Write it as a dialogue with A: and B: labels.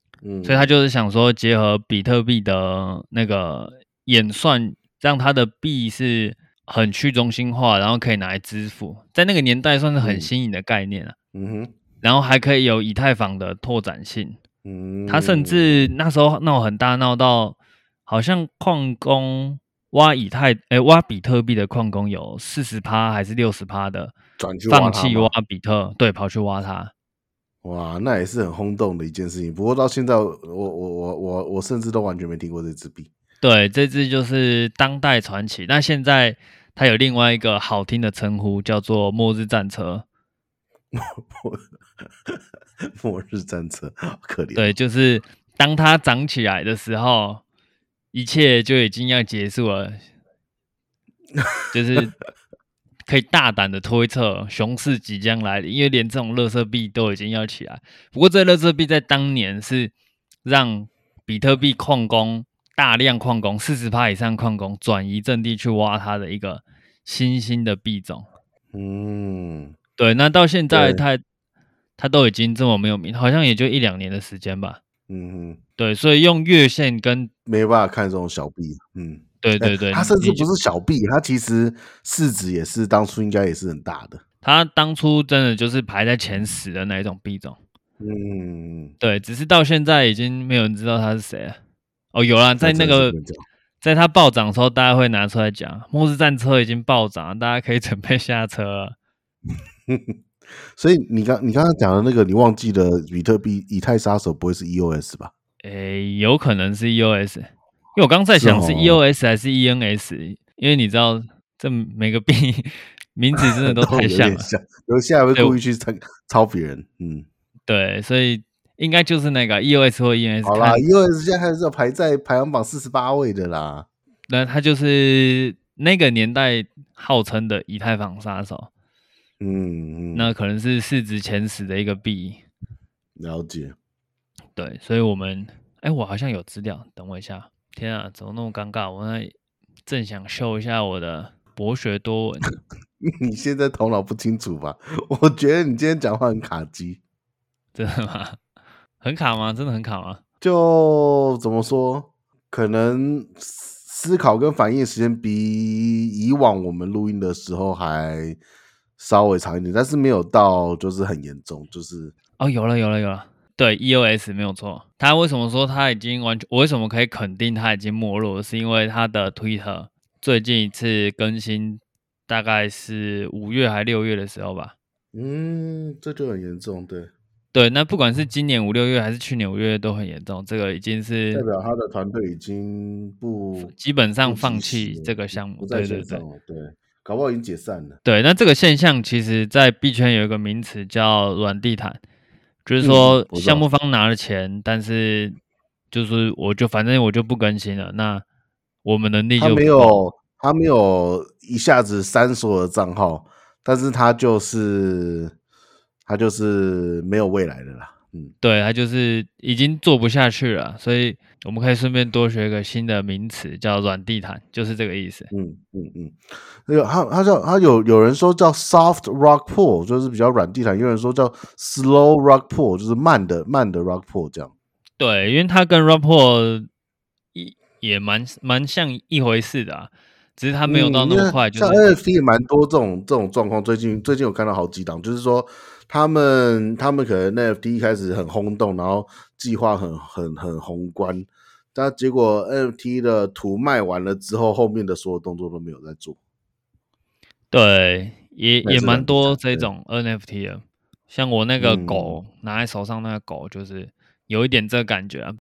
A: 嗯，
B: 所以他就是想说结合比特币的那个演算，让它的币是很去中心化，然后可以拿来支付，在那个年代算是很
A: 嗯
B: 新颖的概念了、
A: 嗯哼，
B: 然后还可以有以太坊的拓展性，
A: 嗯，
B: 它甚至那时候闹很大，闹到好像矿工挖以太，诶、挖比特币的矿工有四十趴还是六十趴的
A: 转去挖
B: 放
A: 它
B: 弃
A: 吗
B: 挖比特，对，跑去挖它。
A: 哇，那也是很轰动的一件事情。不过到现在我，我我我我我甚至都完全没听过这支笔。
B: 对，这支就是当代传奇。那现在它有另外一个好听的称呼，叫做“末日战车
A: 末日战车，好可”。怜。
B: 对，就是当它涨起来的时候，一切就已经要结束了，就是可以大胆的推测熊市即将来临，因为连这种垃圾币都已经要起来。不过这垃圾币在当年是让比特币矿工大量矿工四十趴以上矿工转移阵地去挖它的一个新兴的币种。
A: 嗯，
B: 对，那到现在
A: 对
B: 它它都已经这么没有名，好像也就一两年的时间吧。
A: 嗯哼，
B: 对，所以用月线跟
A: 没办法看这种小币。嗯，
B: 对对
A: 哎
B: 对，
A: 它甚至
B: 你
A: 不是小币，它其实市值也是当初应该也是很大的。
B: 它当初真的就是排在前十的那一种币种。
A: 嗯，
B: 对，只是到现在已经没有人知道他是谁了。哦，有啦，在那
A: 真的
B: 个
A: 是不能讲
B: 在它暴涨的时候，大家会拿出来讲，末日战车已经暴涨了，大家可以 准备下车了。
A: 所以你刚你刚刚讲的那个，你忘记了比特币以太杀手不会是 EOS 吧？
B: 诶，有可能是 EOS，因为我刚在想是
A: 是哦
B: EOS 还是 ENS，因为你知道这每个币 名字真 的都
A: 有
B: 太像
A: 点
B: 了，
A: 像，有些还会
B: 对
A: 故意去抄抄别人。嗯。
B: 对，所以应该就是那个啊 EOS 或 E ENS。
A: 好啦，因为现在还是要排在排行榜四十八位的啦。
B: 那他就是那个年代号称的以太坊杀手，
A: 嗯，嗯
B: 那可能是市值前十的一个币。
A: 了解，
B: 对，所以我们，哎、我好像有资料，等我一下。天啊，怎么那么尴尬？我那正想秀一下我的博学多闻，
A: 你现在头脑不清楚吧？ 我觉得你今天讲话很卡机，
B: 真的吗？很卡吗？真的很卡吗？
A: 就怎么说，可能思考跟反应的时间比以往我们录音的时候还稍微长一点，但是没有到就是很严重，就是
B: 哦，有了，有了，有了。对，EOS 没有错。他为什么说他已经完全？我为什么可以肯定他已经没落？是因为他的 Twitter 最近一次更新大概是五月还六月的时候吧。
A: 嗯，这就很严重，对，
B: 对，那不管是今年五六月还是去年五六月都很严重，这个已经是
A: 代表他的团队已经不
B: 基本上
A: 不及
B: 放
A: 时
B: 弃
A: 了
B: 这个项目。
A: 不在
B: 对
A: 线
B: 对
A: 上
B: 对
A: 了，对，搞不好已经解散了。
B: 对。那这个现象其实，在币圈有一个名词叫软地毯，就是说
A: 嗯我知道
B: 项目方拿了钱，但是就是我就反正我就不更新了，那我们能力
A: 他
B: 就
A: 没
B: 不够
A: 有，他没有一下子删所有的账号，但是他就是他就是没有未来的啦。嗯，
B: 对他就是已经做不下去了，所以我们可以顺便多学一个新的名词叫软地毯，就是这个意思。
A: 嗯嗯嗯，那个他他叫他有有人说叫 soft rock pool，就是比较软地毯；，有人说叫 slow rock pool，就是慢的慢的 rock pool 这样。
B: 对，因为它跟 Rapport 一也蛮蛮像一回事的、啊，只是它没有到
A: 嗯
B: 那
A: 因
B: 么
A: 为
B: 快，就
A: 像
B: 是
A: NFT 也蛮多这种这种状况，最近最近有看到好几档，就是说他们他们可能 NFT 一开始很轰动，然后计划很很很宏观，但结果 NFT 的图卖完了之后，后面的所有动作都没有在做。
B: 对，也
A: 那也
B: 也
A: 是
B: 蛮
A: 软
B: 多
A: 地毯
B: 这
A: 对
B: 种 NFT 的。像我那个
A: 嗯
B: 狗、拿在手上那个狗，就是有一点这个感觉啊。